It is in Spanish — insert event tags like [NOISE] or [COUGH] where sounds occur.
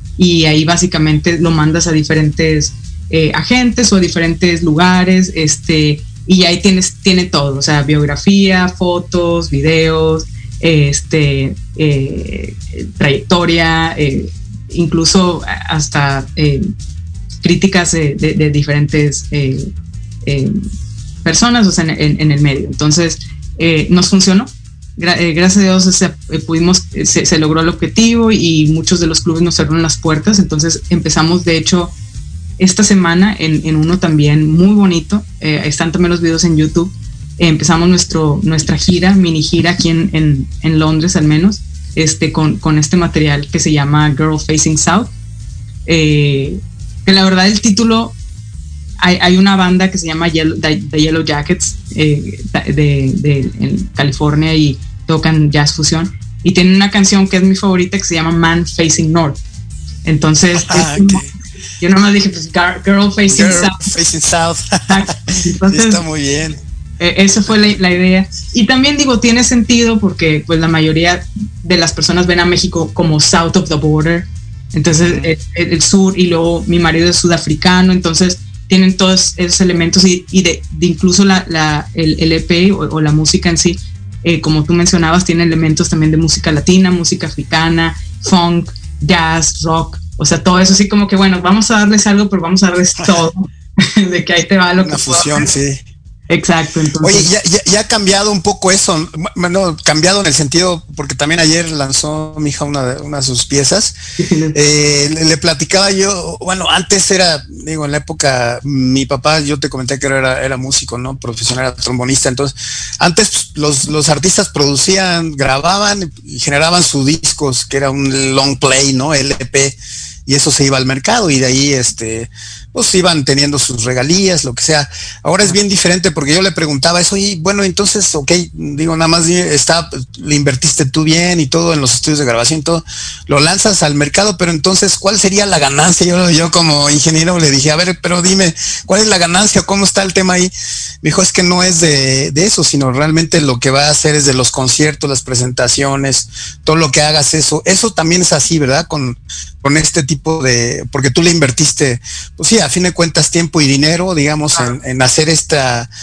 y ahí básicamente lo mandas a diferentes eh, agentes o a diferentes lugares, este, y ahí tienes, tiene todo, o sea, biografía, fotos, videos, este, eh, trayectoria, eh, incluso hasta eh, críticas de, de, diferentes personas o sea, en, en, el medio. Entonces, nos funcionó, eh, gracias a Dios se, eh, pudimos, se, se, logró el objetivo y muchos de los clubes nos cerraron las puertas. Entonces empezamos, de hecho, esta semana en, en uno también muy bonito. Eh, están también los videos en YouTube. Empezamos nuestro, nuestra gira, mini gira aquí en, en, en Londres al menos, este, con, con, este material que se llama Girl Facing South. que la verdad el título hay, hay, una banda que se llama Yellow, The, The Yellow Jackets eh, de, de, en California y tocan jazz fusión. Y tienen una canción que es mi favorita que se llama Man Facing North. Entonces, ah, okay. yo nomás dije, pues, Girl Facing Girl South. Facing South. [LAUGHS] Entonces, está muy bien. Eh, esa fue la, la, idea. Y también digo, tiene sentido porque pues la mayoría de las personas ven a México como South of the Border. Entonces, -huh. el, el, sur y luego mi marido es sudafricano. Entonces, tienen todos esos elementos y, y de, de, incluso la, la, el, el, EP o, o, la música en sí, eh, como tú mencionabas, tiene elementos también de música latina, música africana, funk, jazz, rock, o sea, todo eso así como que, bueno, vamos a darles algo, pero vamos a darles [LAUGHS] todo, [LAUGHS] de que ahí te va lo Una que fusión, sí. Exacto. Oye, ya, ha cambiado un poco eso, bueno, cambiado en el sentido, porque también ayer lanzó mi hija una de, una de sus piezas. Eh, le, platicaba yo, bueno, antes era, digo, en la época, mi papá, yo te comenté que era, era músico, ¿no? Profesional, era trombonista. Entonces, antes los, los artistas producían, grababan y generaban sus discos, que era un long play, ¿no? LP y eso se iba al mercado y de ahí este pues iban teniendo sus regalías, lo que sea. Ahora es bien diferente porque yo le preguntaba eso y bueno, entonces, ok, digo, nada más está, le invertiste tú bien y todo en los estudios de grabación y todo, lo lanzas al mercado, pero entonces, ¿cuál sería la ganancia? Yo, yo como ingeniero le dije, a ver, pero dime, ¿cuál es la ganancia? ¿Cómo está el tema ahí? Me dijo, es que no es de, de eso, sino realmente lo que va a hacer es de los conciertos, las presentaciones, todo lo que hagas eso. Eso también es así, ¿verdad? Con, con este tipo de, porque tú le invertiste, pues sí, a fin de cuentas tiempo y dinero, digamos, en, hacer esta,